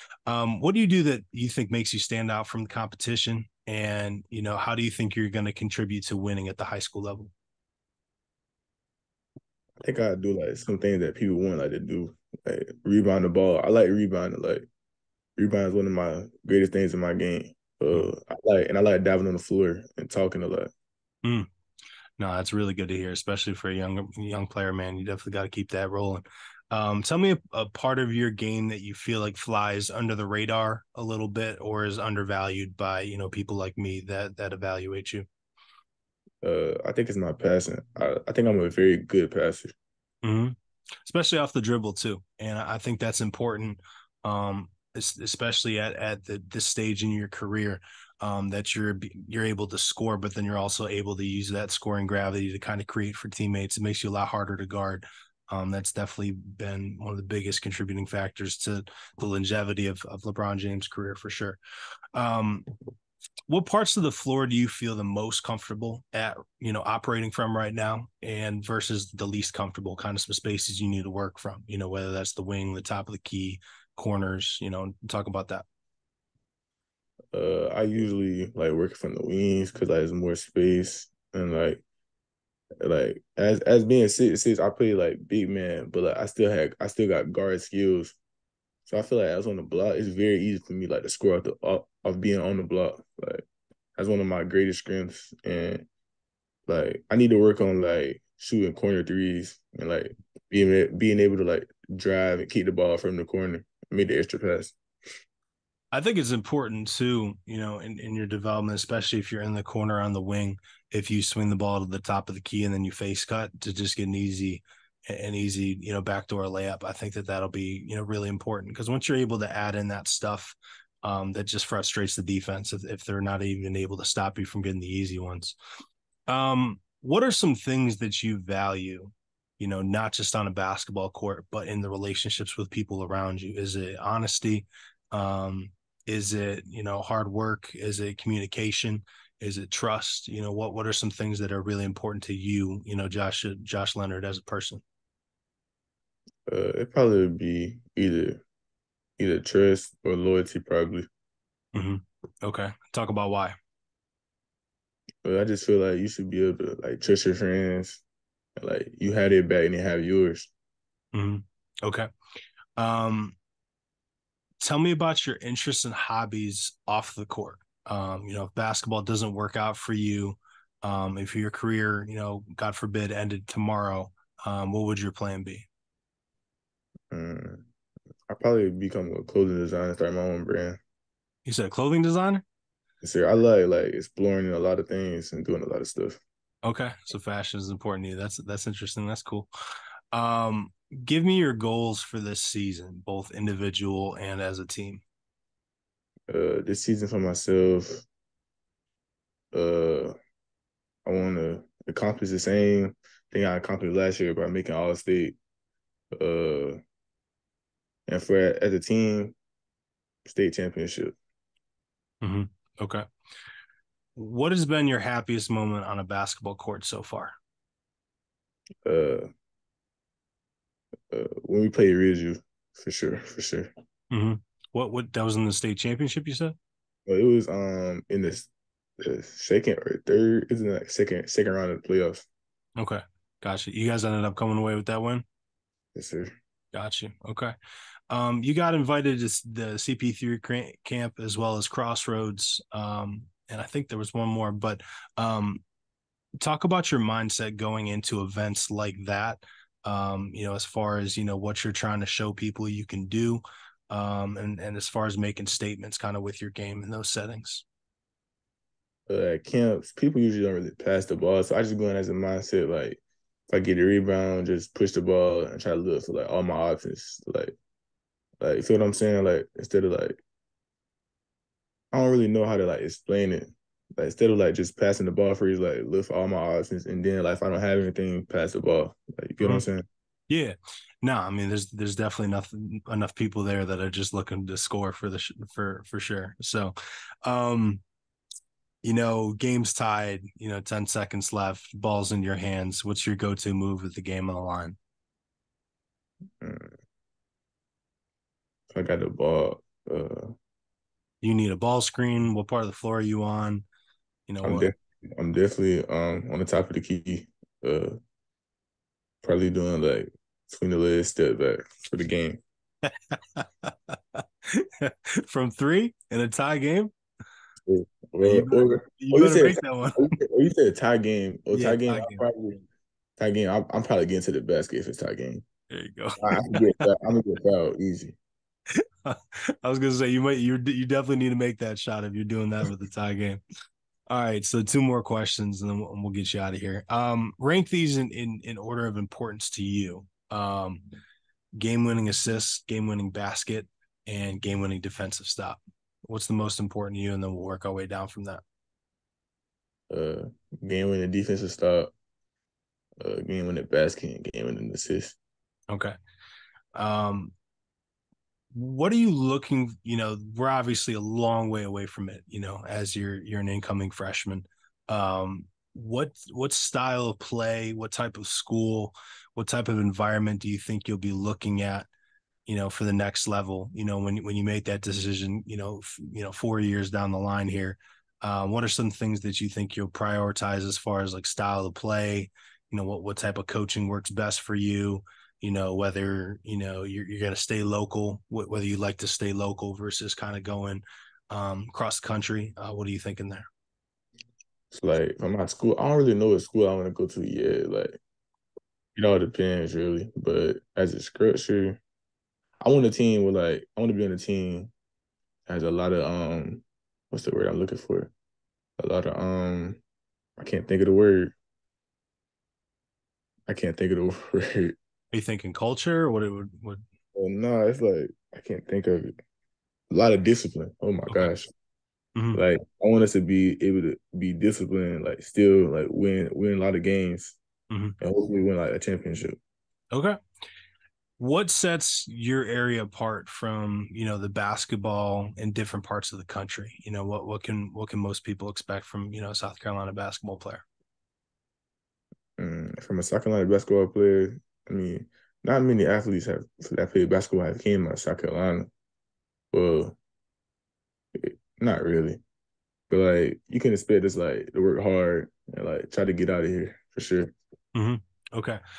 Um, what do you do that you think makes you stand out from the competition? And, you know, how do you think you're going to contribute to winning at the high school level? I think I do like some things that people want like to do, like rebound the ball. I like rebounding. Like rebound is one of my greatest things in my game. Uh, I like and I like diving on the floor and talking a lot. Mm. No, that's really good to hear, especially for a young young player. Man, you definitely got to keep that rolling. Um, tell me a, a, part of your game that you feel like flies under the radar a little bit, or is undervalued by you know people like me that that evaluate you. Uh, I think it's my passing. I, I think I'm a very good passer, mm-hmm. especially off the dribble too, and I think that's important. Um, especially at at the, this stage in your career, um, that you're you're able to score, but then you're also able to use that scoring gravity to kind of create for teammates. It makes you a lot harder to guard. Um, that's definitely been one of the biggest contributing factors to the longevity of, of LeBron James' career for sure. Um, what parts of the floor do you feel the most comfortable at, you know, operating from right now and versus the least comfortable kind of some spaces you need to work from, you know, whether that's the wing, the top of the key, corners, you know, talk about that. Uh, I usually like work from the wings because like, there's more space and like like as as being six six, I play like big man, but like I still had I still got guard skills. So I feel like I was on the block. It's very easy for me like to score out the off, of being on the block. Like that's one of my greatest strengths. And like I need to work on like shooting corner threes and like being being able to like drive and keep the ball from the corner, make the extra pass. I think it's important too, you know, in, in your development, especially if you're in the corner on the wing, if you swing the ball to the top of the key and then you face cut to just get an easy, an easy, you know, backdoor layup. I think that that'll be, you know, really important because once you're able to add in that stuff, um, that just frustrates the defense if, if they're not even able to stop you from getting the easy ones. Um, what are some things that you value you know, not just on a basketball court, but in the relationships with people around you? Is it honesty? Um, is it, you know, hard work? Is it communication? Is it trust? You know, what what are some things that are really important to you, you know, Josh Josh Leonard as a person? Uh, it probably would be either either trust or loyalty, probably. Mm-hmm. Okay, talk about why. But I just feel like you should be able to like trust your friends, like you had it back and they have yours. Mm-hmm. Okay. Um, tell me about your interests and hobbies off the court. Um, you know, if basketball doesn't work out for you, um, if your career, you know, God forbid, ended tomorrow, um, what would your plan be? Mm, I'd probably become a clothing designer, start my own brand. You said clothing designer? Sir, I like like exploring a lot of things and doing a lot of stuff. Okay, so fashion is important to you. That's that's interesting. That's cool. Um, give me your goals for this season, both individual and as a team. Uh, this season for myself, uh, I want to accomplish the same thing I accomplished last year by making All State. Uh, and for as a team, state championship. Mm-hmm. Okay. What has been your happiest moment on a basketball court so far? Uh, uh, when we played Ridgeview, for sure, for sure. Mm-hmm. What what that was in the state championship? You said? Well, it was um in the, the second or third, isn't it second second round of the playoffs? Okay, gotcha. You guys ended up coming away with that win. Yes, sir. Gotcha. Okay. Um, you got invited to the CP3 camp as well as Crossroads. Um, and I think there was one more, but um, talk about your mindset going into events like that. Um, you know, as far as you know, what you're trying to show people you can do, um, and and as far as making statements, kind of with your game in those settings. Uh, at camps, people usually don't really pass the ball, so I just go in as a mindset like, if I get a rebound, just push the ball and try to look for like all my options, like, like you feel what I'm saying? Like instead of like, I don't really know how to like explain it. Like instead of like just passing the ball free, like look for all my options, and then like if I don't have anything, pass the ball. Like you feel mm-hmm. what I'm mm-hmm. saying? Yeah. No, I mean, there's there's definitely enough enough people there that are just looking to score for the for for sure. So, um, you know, game's tied. You know, ten seconds left. Balls in your hands. What's your go to move with the game on the line? Mm. I got the ball. Uh, you need a ball screen. What part of the floor are you on? You know, I'm, def- I'm definitely um on the top of the key. Uh, probably doing like between the legs step back for the game. From three in a tie game. Well, you better, or, you or, you said, that one. or you said tie game. Or yeah, tie game. Tie game. Probably, tie game. I'm, I'm, probably getting to the basket if it's tie game. There you go. I, am gonna get foul easy. I was gonna say you might you you definitely need to make that shot if you're doing that with the tie game. All right, so two more questions and then we'll, we'll get you out of here. Um, rank these in, in in order of importance to you. Um, game winning assist, game winning basket, and game winning defensive stop. What's the most important to you? And then we'll work our way down from that. Uh, game winning defensive stop, uh, game winning basket, and game winning assist. Okay. Um, what are you looking you know we're obviously a long way away from it you know as you're you're an incoming freshman. Um what what style of play what type of school what type of environment do you think you'll be looking at you know for the next level? You know when when you make that decision you know f- you know 4 years down the line here uh, what are some things that you think you'll prioritize as far as like style of play? You know what what type of coaching works best for you you know whether you know you're, you're going to stay local whether you like to stay local versus kind of going um, across the country uh, what are you thinking there? It's like from my school i don't really know what school i want to go to yet like it all depends really. But as a structure i want a team with like i want to be on a team has a lot of um what's the word i'm looking for? A lot of um i can't think of the word. I can't think of the word are you thinking culture? What it would would? Well, no, it's like I can't think of it. A lot of discipline. Oh my okay. gosh. Mm-hmm. Like I want us to be able to be disciplined, like still like win win a lot of games, mm-hmm. and hopefully win like a championship. Okay. What sets your area apart from you know the basketball in different parts of the country? You know what what can what can most people expect from you know South Carolina basketball player? Mm, from a South Carolina basketball player, I mean, not many athletes have that played basketball have came out of South Carolina. Well, not really, but like you can expect us like to work hard and like try to get out of here for sure. Mm-hmm. Okay.